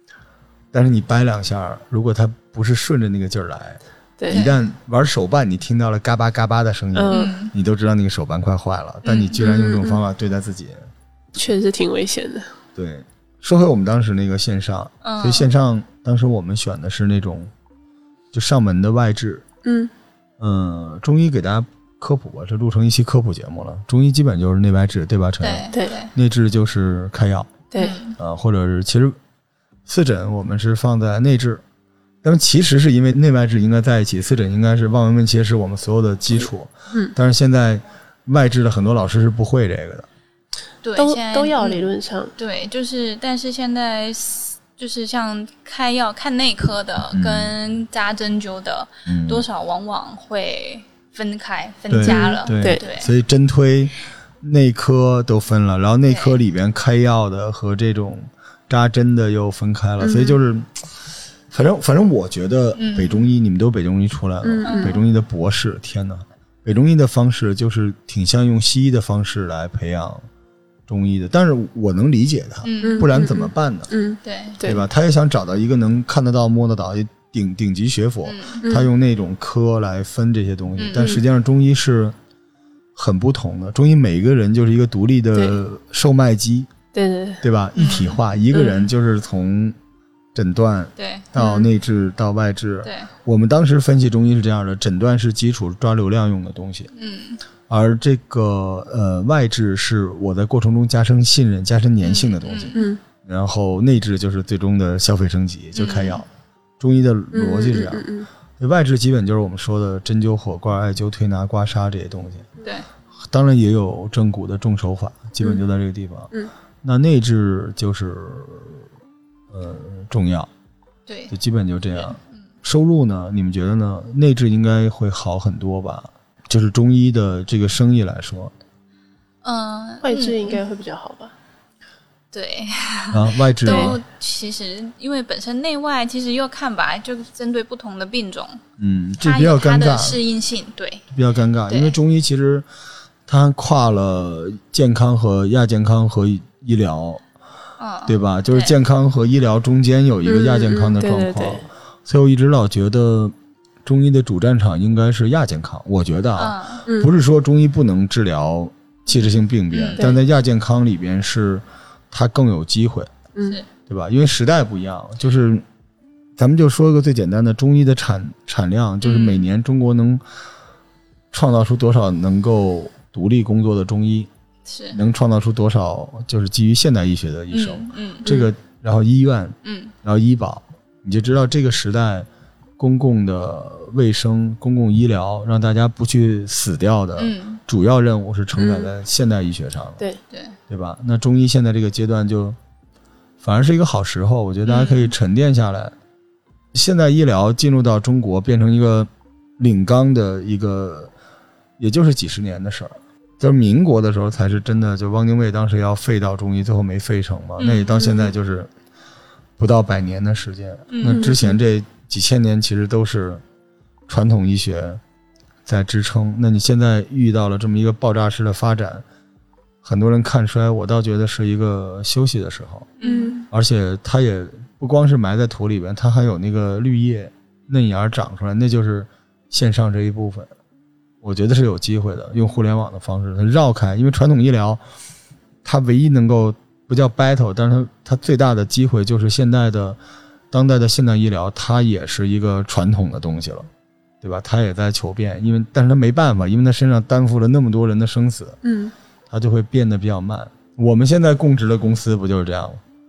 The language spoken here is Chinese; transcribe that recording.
但是你掰两下儿，如果它不是顺着那个劲儿来，一对，旦玩手办，你听到了嘎巴嘎巴的声音，嗯嗯你都知道那个手办快坏了，但你居然用这种方法对待自己，嗯确实挺危险的，对。说回我们当时那个线上，嗯，所以线上当时我们选的是那种就上门的外治，嗯嗯，中医给大家科普吧，这录成一期科普节目了。中医基本就是内外治，对吧？陈阳，对对内治就是开药对嗯啊、或者是其实四诊我们是放在内治，那么其实是因为内外治应该在一起，四诊应该是望闻问切是我们所有的基础。嗯但是现在外治的很多老师是不会这个的。对，都现在都要嗯理论上，对，就是，但是现在就是像开药、看内科的嗯跟扎针灸的，嗯多少往往会分开、分对家了。对对对所以针推内科都分了，然后内科里边开药的和这种扎针的又分开了，嗯所以就是，反正反正我觉得嗯北中医，你们都北中医出来了，嗯嗯北中医的博士，天哪！北中医的方式就是挺像用西医的方式来培养中医的，但是我能理解他，嗯，不然怎么办呢？嗯对，对吧？他也想找到一个能看得到、摸得到、顶顶级学府，嗯嗯他用那种科来分这些东西，嗯但实际上中医是很不同的。中医每个人就是一个独立的对售卖机，对对对对吧？一体化，一个人就是从诊断对到内治到外治。对，我们当时分析中医是这样的：诊断是基础，抓流量用的东西，嗯而这个呃外治是我在过程中加深信任、加深粘性的东西。嗯嗯然后内治就是最终的消费升级，就开药。中医的嗯逻辑是这样的。嗯嗯外治基本就是我们说的针灸、火罐、艾灸、推拿、刮痧这些东西，对，当然也有正骨的重手法，基本就在这个地方。嗯嗯那内治就是呃重要，对就基本就这样。嗯收入呢？你们觉得呢？内治应该会好很多吧？就是中医 的这个生意来说，嗯，外治嗯应该会比较好吧？对，啊，外置都吗？其实因为本身内外其实要看吧，就针对不同的病种，嗯，这它比较有它尴的尬，适应性。对，比较尴尬，对因为中医其实它跨了健康和亚健康和医疗，嗯，对吧？就是对健康和医疗中间有一个亚健康的嗯嗯嗯对状况，对对所以我一直老觉得中医的主战场应该是亚健康。我觉得啊，嗯，嗯，不是说中医不能治疗器质性病变，嗯但在亚健康里边是它更有机会，嗯是，对吧？因为时代不一样，就是咱们就说一个最简单的，中医的产产量就是嗯每年中国能创造出多少能够独立工作的中医，是，能创造出多少就是基于现代医学的医生，嗯嗯这个然后医院，嗯然后医保，你就知道这个时代。公共的卫生、公共医疗，让大家不去死掉的，嗯，主要任务是承载在现代医学上了，对对，对吧？那中医现在这个阶段就反而是一个好时候，我觉得大家嗯可以沉淀下来。现代医疗进入到中国，变成一个领纲的一个，也就是几十年的事儿。就是民国的时候才是真的，就汪精卫当时要废掉中医，最后没废成嘛。嗯那到现在就是不到百年的时间。呃那嗯之前这几千年其实都是传统医学在支撑。那你现在遇到了这么一个爆炸式的发展，很多人看衰，我倒觉得是一个休息的时候。嗯而且它也不光是埋在土里边，它还有那个绿叶嫩芽长出来，那就是线上这一部分，我觉得是有机会的。用互联网的方式，它绕开，因为传统医疗它唯一能够不叫 battle，但是它它最大的机会就是现代的当代的现代医疗，它也是一个传统的东西了。对吧？它也在求变，因为但是它没办法，因为它身上担负了那么多人的生死，嗯它就会变得比较慢。我们现在供职的公司不就是这样吗？